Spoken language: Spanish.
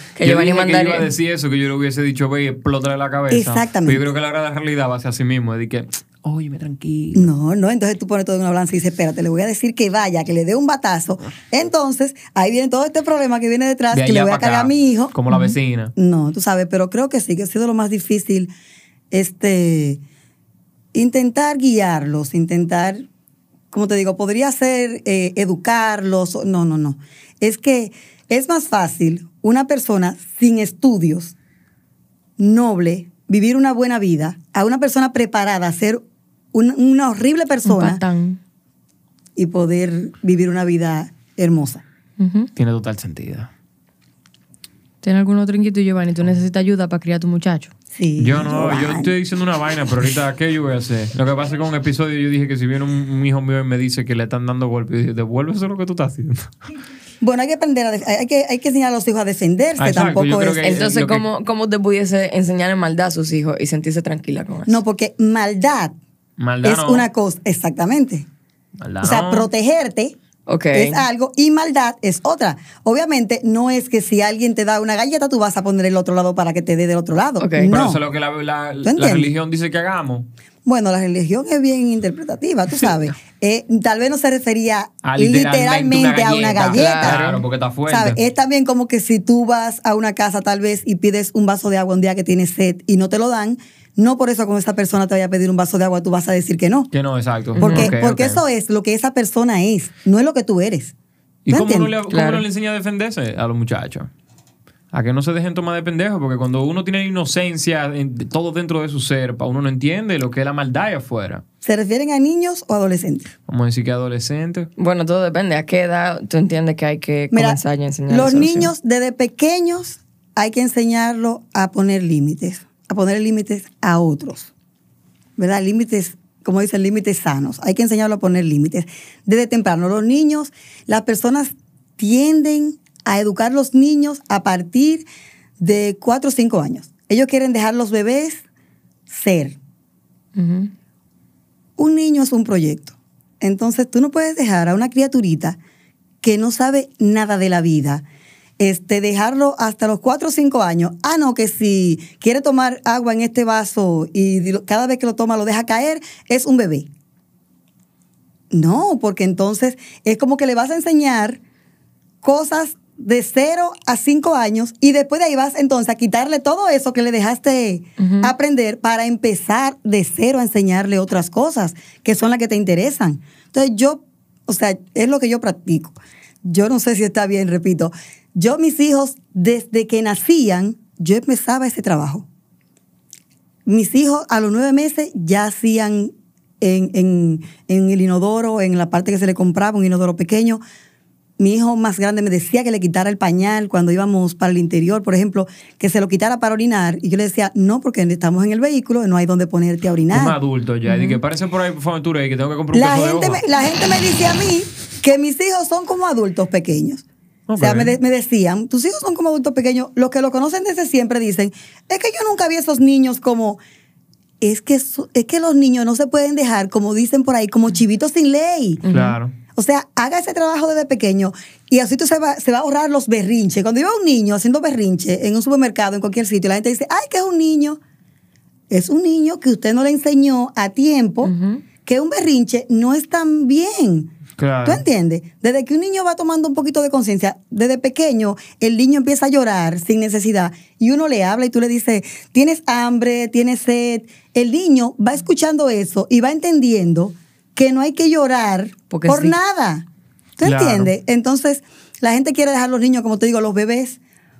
Que yo Giovanni dije que yo iba a decir eso, que yo le hubiese dicho, ve, explótale la cabeza. Exactamente. Pero yo creo que la gran realidad va a ser así mismo, de que, óyeme, tranquilo. No, no, entonces tú pones todo en una balanza y dices, espérate, le voy a decir que vaya, que le dé un batazo. Entonces, ahí viene todo este problema que viene detrás, De que le voy a cargar a mi hijo. Como la vecina. No, tú sabes, pero creo que sí, que ha sido lo más difícil, este, intentar guiarlos, intentar, como te digo, podría ser eh, educarlos, no, no, no. Es que es más fácil una persona sin estudios, noble, vivir una buena vida, a una persona preparada a ser un- una horrible persona y poder vivir una vida hermosa. Tiene total sentido. ¿Tiene algún otro inquietud, Giovanni? ¿Tú necesitas ayuda para criar a tu muchacho? Sí, Yo no, yo estoy diciendo una vaina, pero ahorita, ¿qué yo voy a hacer? Lo que pasa es que con un episodio yo dije que si viene un, un hijo mío y me dice que le están dando golpes, yo dije, devuélvese lo que tú estás haciendo. Bueno, hay que aprender a hay que, hay que enseñar a los hijos a defenderse, Ah, exacto, tampoco yo creo es... que- Entonces, que- ¿cómo, ¿cómo te pudiese enseñar en maldad a sus hijos y sentirse tranquila con eso? No, porque maldad, Maldad es no. una cosa, exactamente. Maldad o sea, no. protegerte Es algo y maldad es otra. Obviamente, no es que si alguien te da una galleta, tú vas a poner el otro lado para que te dé del otro lado. Ok. Pero No. eso es lo que la, la- la religión dice que hagamos. Bueno, la religión es bien interpretativa, tú sabes. Eh, tal vez no se refería A literalmente, a una galleta. Claro, porque está fuerte. ¿Sabes? Es también como que si tú vas a una casa tal vez y pides un vaso de agua un día que tienes sed y no te lo dan, no por eso con esa persona te vaya a pedir un vaso de agua, tú vas a decir que no. Que no, exacto. Porque, porque eso es lo que esa persona es, no es lo que tú eres. ¿Y ¿Tú cómo no, le, cómo Claro. no le enseña a defenderse a los muchachos? A que no se dejen tomar de pendejo, porque cuando uno tiene inocencia, en- todo dentro de su ser, pa, uno no entiende lo que es la maldad allá afuera. ¿Se refieren a niños o adolescentes? Vamos a decir que adolescente. Bueno, todo depende. ¿A qué edad tú entiendes que hay que Mira, comenzar a enseñar los niños desde pequeños hay que enseñarlos a poner límites, a poner límites a otros. ¿Verdad? Límites, como dicen, límites sanos. Hay que enseñarlos a poner límites. Desde temprano, los niños, las personas tienden a educar a los niños a partir de 4 o 5 años. Ellos quieren dejar los bebés ser. Un niño es un proyecto. Entonces tú no puedes dejar a una criaturita que no sabe nada de la vida, este, dejarlo hasta los 4 o 5 años. Ah, no, que si quiere tomar agua en este vaso y cada vez que lo toma lo deja caer, es un bebé. No, porque entonces es como que le vas a enseñar cosas de 0 a 5 años y después de ahí vas entonces a quitarle todo eso que le dejaste aprender para empezar de cero a enseñarle otras cosas que son las que te interesan. Entonces yo o sea, es lo que yo practico. Yo no sé si está bien, repito. Yo, mis hijos, desde que nacían, yo empezaba ese trabajo. Mis hijos a los nueve meses ya hacían en, en- en el inodoro, en la parte que se le compraba, un inodoro pequeño. Mi hijo más grande me decía que le quitara el pañal cuando íbamos para el interior, por ejemplo, que se lo quitara para orinar. Y yo le decía, no, porque estamos en el vehículo, no hay donde ponerte a Un orinar. adulto ya. Y que parece por ahí, por favor, tú, y que tengo que comprar un La de gente, hoja. me, la gente me dice a mí que mis hijos son como adultos pequeños. O sea, me, de- me decían, tus hijos son como adultos pequeños. Los que lo conocen desde siempre dicen, es que yo nunca vi esos niños como... Es que, es que los niños no se pueden dejar, como dicen por ahí, como chivitos sin ley. Claro. O sea, haga ese trabajo desde pequeño y así tú se va, se va a ahorrar los berrinches. Cuando yo veo a un niño haciendo berrinche en un supermercado, en cualquier sitio, la gente dice, ay, que es un niño. Es un niño que usted no le enseñó a tiempo que un berrinche no es tan bien. Claro. ¿Tú entiendes? Desde que un niño va tomando un poquito de conciencia, desde pequeño, el niño empieza a llorar sin necesidad y uno le habla y tú le dices, tienes hambre, tienes sed. El niño va escuchando eso y va entendiendo que no hay que llorar Porque por sí. nada. ¿Tú Claro. entiendes? Entonces, la gente quiere dejar a los niños, como te digo, los bebés,